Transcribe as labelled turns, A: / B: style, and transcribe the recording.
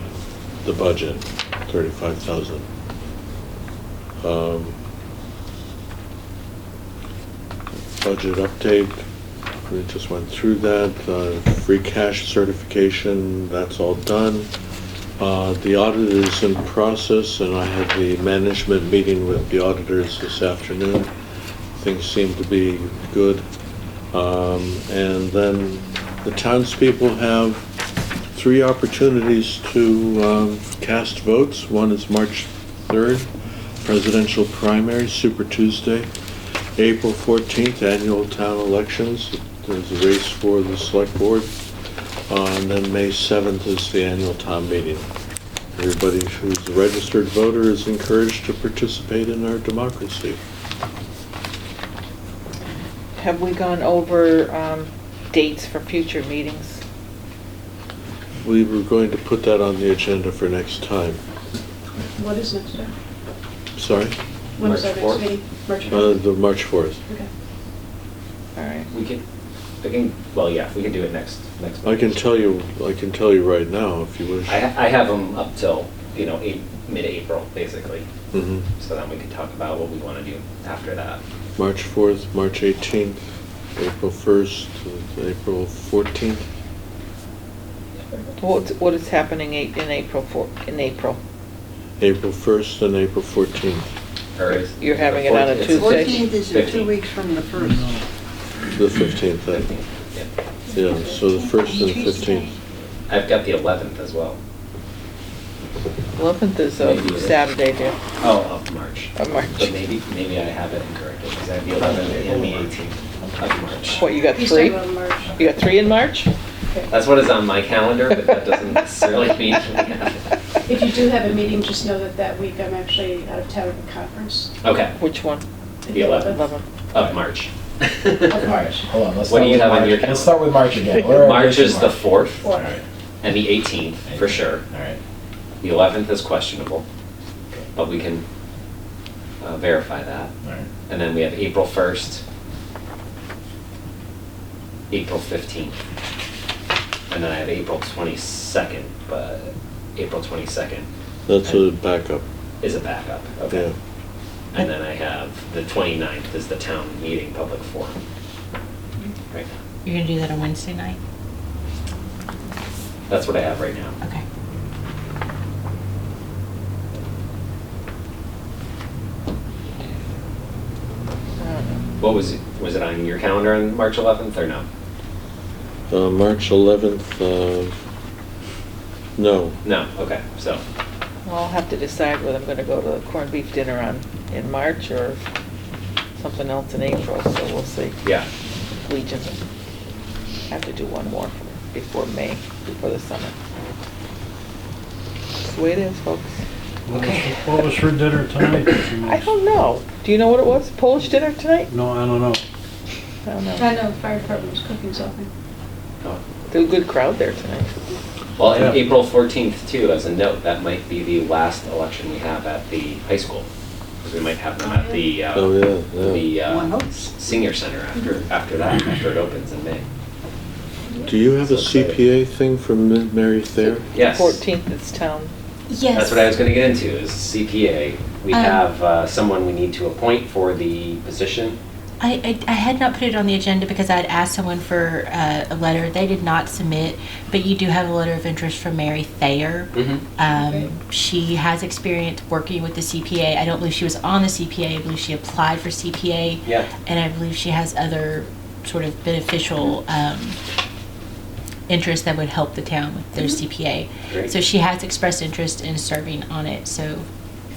A: the budget, thirty-five thousand. Um, Budget update, we just went through that, Uh, free cash certification, that's all done. Uh, The audit is in process, and I had the management meeting with the auditors this afternoon. Things seem to be good. Um, And then the townspeople have three opportunities to um, cast votes. One is March 3rd, presidential primary, Super Tuesday. April 14th, annual town elections. There's a race for the select board. Uh, And then May 7th is the annual town meeting. Everybody who's a registered voter is encouraged to participate in our democracy.
B: Have we gone over um, dates for future meetings?
A: We were going to put that on the agenda for next time.
C: What is next year?
A: Sorry,
C: When is our
D: March
C: next
D: fourth?
C: meeting? March
A: Uh,
C: fourth?
A: the March 4th.
C: Okay.
B: All right.
D: We can, I can, well, yeah, we can do it next, next.
A: I can
D: meeting.
A: tell you, I can tell you right now if you wish.
D: I, I have them up till, you know, eight, mid-April, basically,
A: Mhm.
D: so then we can talk about what we want to do after that.
A: March 4th, March 18th, April 1st, uh, April 14th.
B: What, what is happening a- in April for, in April?
A: April 1st and April 14th.
D: Or is-
B: You're having
D: the
B: it on a
D: 14th
B: Tuesday?
E: Fourteenth is two
D: Fifteenth.
E: weeks from the first.
A: The 15th, then.
D: Yeah.
A: yeah, so the 1st and 15th.
D: I've got the 11th as well.
B: 11th is a
D: Maybe.
B: Saturday there,
D: Oh, of March.
B: of
D: But
B: March.
D: maybe, maybe I have it incorrectly, because I have the 11th and the 18th of March.
B: What, you got
C: He's talking
B: three?
C: about March.
B: You got three in March?
D: That's what is on my calendar, but that doesn't necessarily mean we have it.
C: If you do have a meeting, just know that that week I'm actually out of town at a conference.
D: Okay,
B: Which one?
C: The
D: The 11th.
B: 11th.
D: of March.
C: Of
F: March,
C: March.
F: hold on, let's
D: What
F: start
D: do you
F: with
D: have on
F: March.
D: your
F: Let's start with March again. Where are
D: March
F: we
D: is
F: in
D: the
F: March?
D: 4th
F: All right,
D: and the 18th, for sure.
F: all right.
D: The 11th is questionable, but we can uh, verify that.
F: All right.
D: And then we have April 1st, April 15th. And then I have April 22nd, but April 22nd
A: That's a backup.
D: is a backup,
A: Yeah.
D: okay? And then I have the 29th is the town meeting public forum. Right now,
G: You're gonna do that on Wednesday night?
D: that's what I have right now.
G: Okay.
D: What was, it? was it on your calendar on March 11th or no?
A: Uh, March 11th, uh, no,
D: No, okay, so,
B: Well, I'll have to decide whether I'm gonna go to the corned beef dinner on, in March or something else in April, so we'll see.
D: yeah.
B: Legion. Have to do one more before May, before the summer. It's the way it is, folks.
H: What was- What was for dinner tonight? that you
B: I
H: missed?
B: don't know. Do you know what it was? Polish dinner tonight?
H: No, I don't know.
B: I don't
C: I
B: know.
C: know the fire department was cooking something.
D: Oh.
B: There's a good crowd there tonight.
D: Well, and
H: Yeah.
D: April 14th too, as a note, that might be the last election we have at the high school. Because we might have them at the, uh,
A: Oh, yeah, yeah.
D: the
E: One
D: uh,
E: hopes.
D: senior center after, after that, after it opens in May.
A: Do you have a CPA thing from Ma- Mary Thayer?
D: Yes.
B: Fourteenth, it's town.
G: Yes.
D: That's what I was going to get into, is CPA. We
G: Um,
D: have uh, someone we need to appoint for the position.
G: I, I, I had not put it on the agenda because I had asked someone for uh, a letter. They did not submit, but you do have a letter of interest from Mary Thayer.
D: Mm-hmm.
C: Okay.
G: Um, she has experience working with the CPA. I don't believe she was on the CPA. I believe she applied for CPA.
D: Yeah.
G: And I believe she has other sort of beneficial um, interests that would help the town with their CPA.
D: Mm-hmm. Great.
G: So she has expressed interest in serving on it. So